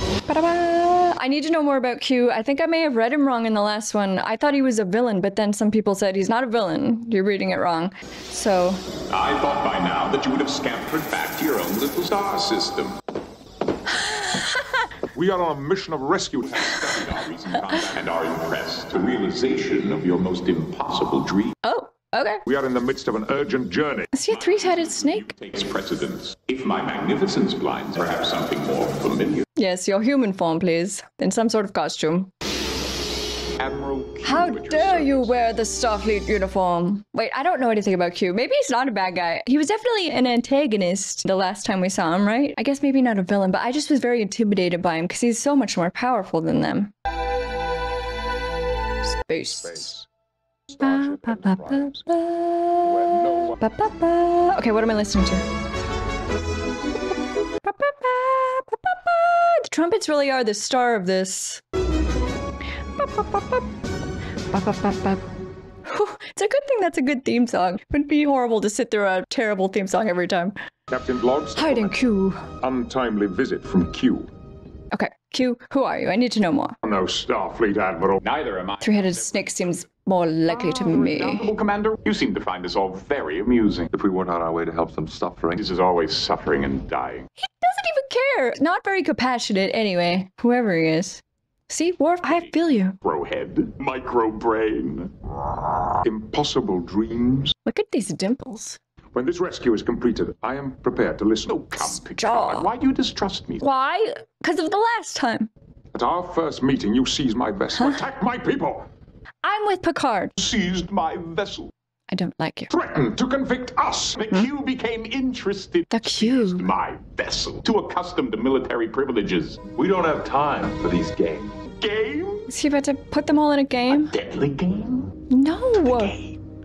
Ba-da-ba. I need to know more about Q. I think I may have read him wrong in the last one. I thought he was a villain, but then some people said he's not a villain. You're reading it wrong. So, I thought by now that you would have scampered back to your own little star system. We are on a mission of rescue. and are impressed. The realization of your most impossible dream oh, okay. We are in the midst of an urgent journey. Is he a three-headed snake? takes precedence. If my magnificence blinds, perhaps something more familiar. Yes, your human form, please. In some sort of costume. Admiral How dare you wear the Starfleet uniform? Wait, I don't know anything about Q. Maybe he's not a bad guy. He was definitely an antagonist the last time we saw him, right? I guess maybe not a villain, but I just was very intimidated by him because he's so much more powerful than them. Space. Ba, ba, ba, ba. Okay, what am I listening to? The trumpets really are the star of this. It's a good thing that's a good theme song. It would be horrible to sit through a terrible theme song every time. Captain Logs. Hide and Q. Untimely visit from Q. Okay, Q, who are you? I need to know more. No Starfleet Admiral. Neither am I. Three-headed snake seems more likely to me. Honorable Commander, you seem to find this all very amusing. If we weren't on our way to help some suffering. This is always suffering and dying. He doesn't even care. Not very compassionate anyway. Whoever he is. See, Worf, I feel you. Microhead, micro brain. Impossible dreams. Look at these dimples. When this rescue is completed, I am prepared to listen. Oh, oh come, Picard. Why do you distrust me? Why? Because of the last time. At our first meeting, you seized my vessel, attacked my people, I'm with Picard. Seized my vessel. I don't like you. threatened to convict us. The Q became interested. The Q. My vessel. Too accustomed to military privileges. We don't have time for these games. Game? Is he about to put them all in a game? A Deadly game? No.